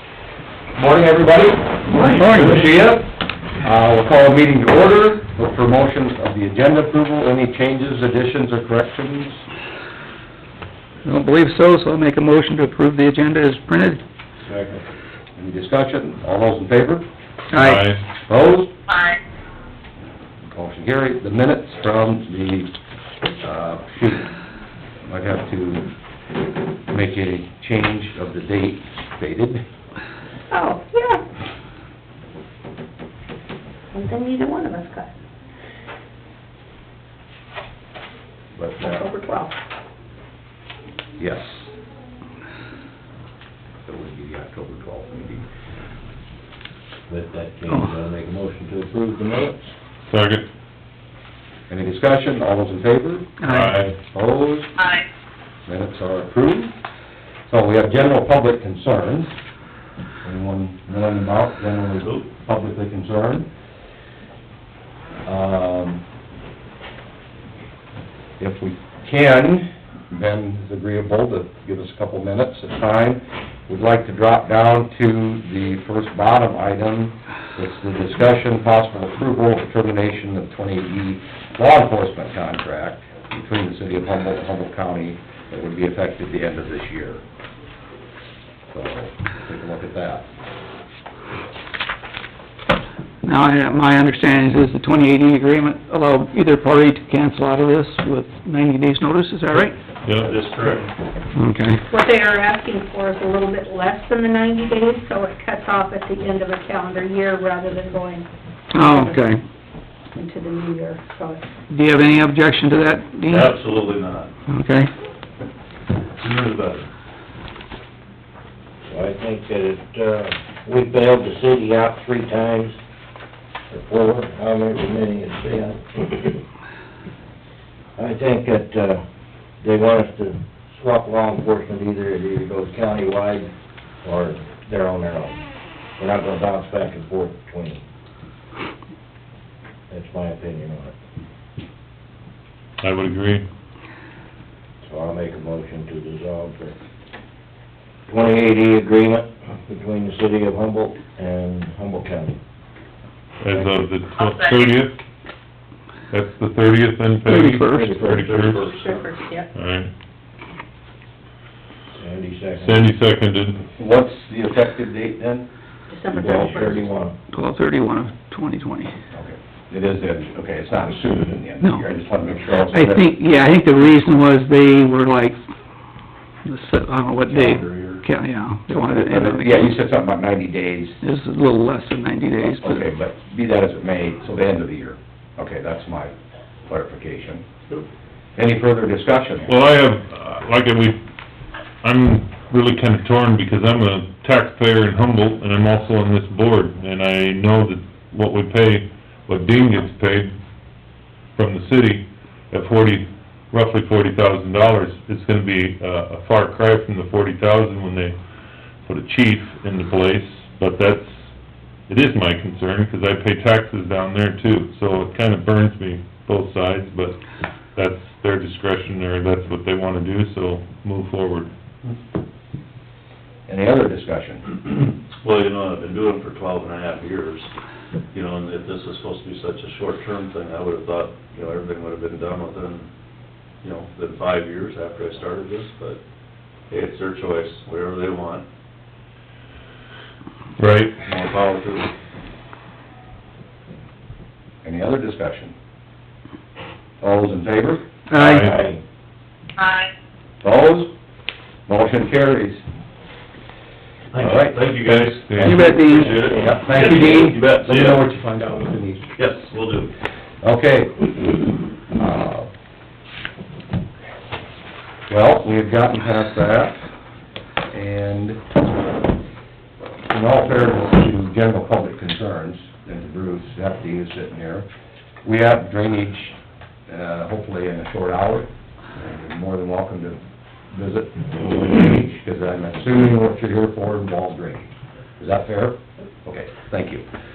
Morning, everybody. Morning. Good to see ya. Uh, we'll call a meeting to order, look for motions of the agenda approval, any changes, additions, or corrections. I don't believe so, so I'll make a motion to approve the agenda as printed. Second. Any discussion? All those in favor? Aye. Opposed? Motion carried. The minutes from the, uh, shoot, might have to make a change of the date stated. Oh, yeah. Something neither one of us got, But, uh, October twelfth. yes. So it would be the October twelfth meeting. With that Oh. change, I'll make a motion to approve the minutes. Second. Any discussion? All those in favor? Opposed? Aye. Minutes are approved. So we have general public concerns. Anyone knowing about generally publicly concerned? Um, If we can, Ben is agreeable to give us a couple minutes of time. We'd like to drop down to the first bottom item. It's the discussion, possible approval, of termination of 20E law enforcement contract between the city of Humboldt and Humboldt County that would be effective the end of this year. So, take a look at that. Now, I- my understanding is the 2080 agreement allowed either party to cancel out of this with 90 days' notice, is that right? Yep, that's correct. Okay. What they are asking for is a little bit less than the ninety days, so it cuts off at the end of a calendar year rather than going Oh, okay. into the new year, so it's, Do you have any objection to that, Dean? Absolutely not. Okay. Sooner the better. So I think that it, uh, we bailed the city out three times, or four, however many it's been. I think that, uh, they want us to swap law enforcement, either it either goes countywide or they're on their own. We're not gonna bounce back and forth between. That's my opinion on it. I would agree. So I'll make a motion to dissolve the 2080 agreement between the city of Humboldt and Humboldt County. As of the thirtieth, that's the thirtieth then, Peggy? 31st. Thirty-first. sure, yeah. All right. Sandy second. Sandy seconded. What's the effective date then? December Twelve thirty-first. thirty-one. 12/31 of 2020. Okay. It is, the- okay, it's not assumed in the end No. I just wanna make sure. I think, yeah, I think the reason was they were like, the se- I don't know what day, Ca- yeah, they wanted to end on the... Yeah, you said something about ninety days. It was a little less than 90 days, but... Okay, but be that as it may, so the end of the year. Okay, that's my clarification. Any further discussion? Well, I have, uh, like, we, I'm really kinda torn because I'm a taxpayer in Humboldt and I'm also on this board. And I know that what we pay, what Dean gets paid from the city at forty, roughly forty thousand dollars, it's gonna be uh, a far cry from the forty thousand when they put a chief in the place. But that's, it is my concern, 'cause I pay taxes down there too, so it kinda burns me both sides, but that's their discretion, or that's what they wanna do, so move forward. Any other discussion? Well, you know, I've been doing it for twelve and a half years, you know, and if this is supposed to be such a short-term thing, I would've thought, you know, everything would've been done within, you know, within five years after I started this, but, hey, it's their choice, whatever they want, Right. more power to them. Any other discussion? All those in favor? Aye. Aye. Opposed? Motion carries. All right. Thank you, guys. You bet, Dean. Appreciate it. Yep, Thank you, Dean. You bet, Let see me know ya. what you find out with Denise. Yes, we will do. Okay. Uh, Well, we have gotten past that, and in all fairness to general public concerns, and to Bruce, Deputy is sitting here, we have drainage, uh, hopefully in a short hour, and you're more than welcome to visit drainage, because I'm assuming what you're here for involves drainage. Is that fair? Okay, thank you.